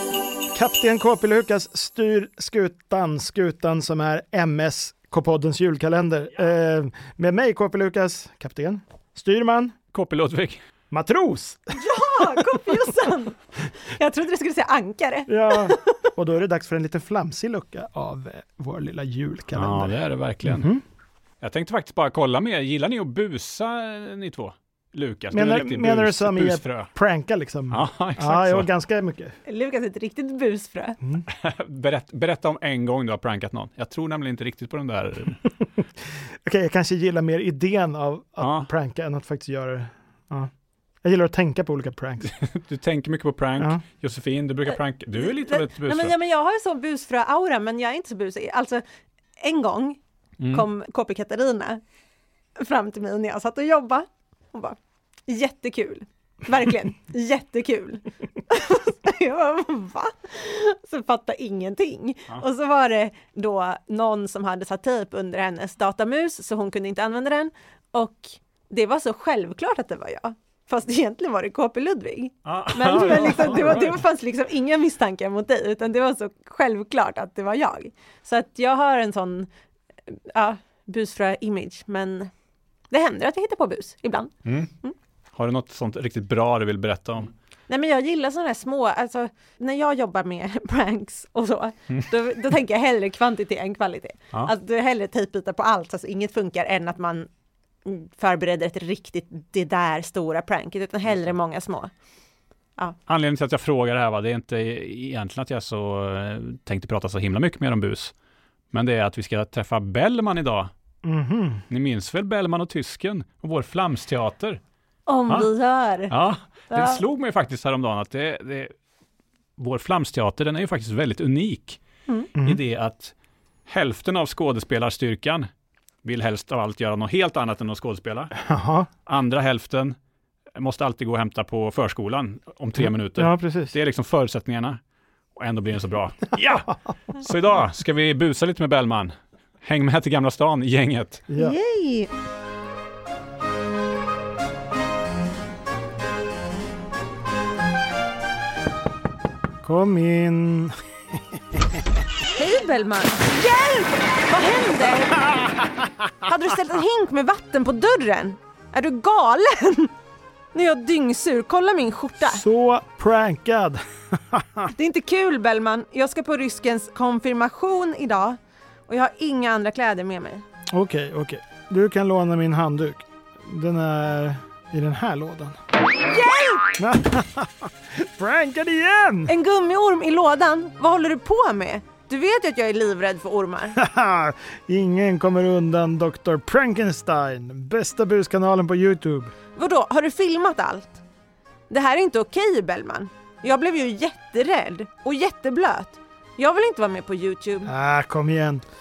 Kapten KP Lukas styr skutan, skutan som är MS K-poddens julkalender. Eh, med mig KP Lukas, kapten, styrman, KP Ludvig. matros. Ja, kopiosan! Jag trodde du skulle säga ankare. Ja. Och då är det dags för en liten flamsig lucka av eh, vår lilla Ja, julkalender. det är det verkligen. Mhm. Jag tänkte faktiskt bara kolla med er. Gillar ni att busa eh, ni två? Lukas, du är Menar- en riktig menar du bus, som i- busfrö. Pranka liksom. Ja, exakt ja så. jo, ganska mycket. Mm. Lukas är ett riktigt busfrö. Berätt, berätta om en gång du har prankat någon. Jag tror nämligen inte riktigt på den där. Okej, jag kanske gillar mer idén av att Ja. pranka än att faktiskt göra det. Ja. Jag gillar att tänka på olika pranks. Du tänker mycket på prank. Ja. Josefin, du brukar pranka. Du är lite av ett Nej, busfrö. men, ja, men jag har ju sån busfrö-aura, men jag är inte så busig. Alltså, en gång Mm. kom KP Katarina fram till mig när jag satt och jobbade. Hon bara, jättekul. Verkligen, jättekul. jag bara, va? Så fattade ingenting. Och så var det då någon som hade satt tejp under hennes datamus, så hon kunde inte använda den. Och det var så självklart att det var jag. Fast egentligen var det KP Ludvig. Ah, Men, ja, men liksom, det, var, det right. fanns liksom inga misstankar mot dig, utan det var så självklart att det var jag. Så att jag har en sån ja, busfrö-image, men det händer att jag hittar på bus ibland. Mm. Har du något sånt riktigt bra du vill berätta om? Nej men jag gillar sådana här små, alltså när jag jobbar med pranks och så, då, då tänker jag hellre kvantitet än kvalitet. Mm. Ja. Alltså då är hellre tejpbitar på allt, alltså inget funkar, än att man mm, förbereder ett riktigt, det där stora pranket, utan hellre många små. Anledningen till att jag frågar det här, va, det är inte egentligen att jag så eh, tänkte prata så himla mycket mer om bus. Men det är att vi ska träffa Bellman idag. Mhm. Ni minns väl Bellman och tysken och vår flamsteater? Om Ja. vi gör! Ja, det Ja. slog mig faktiskt häromdagen att det, det, vår flamsteater, den är ju faktiskt väldigt unik Mm. i det att hälften av skådespelarstyrkan vill helst av allt göra något helt annat än att skådespela. Jaha, Andra hälften måste alltid gå och hämta på förskolan om tre minuter. ja precis. Det är liksom förutsättningarna och ändå blir den så bra. Ja! Så idag ska vi busa lite med Bellman. Häng med till Gamla stan, gänget. Ja. Yay! Kom in. Hej Bellman! Hjälp! Vad händer? Hade du ställt en hink med vatten på dörren? Är du galen? Nu är jag dyngsur. Kolla min skjorta. Så prankad. Det är inte kul Bellman. Jag ska på ryskens konfirmation idag och jag har inga andra kläder med mig. Okej, okej. Du kan låna min handduk. Den är i den här lådan. Hjälp! prankad igen! En gummiorm i lådan? Vad håller du på med? Du vet ju att jag är livrädd för ormar. Haha, Ingen kommer undan Dr. Frankenstein, bästa buskanalen på Youtube. Vadå, har du filmat allt? Det här är inte okej Bellman. Jag blev ju jätterädd och jätteblöt. Jag vill inte vara med på Youtube. Ah, kom igen.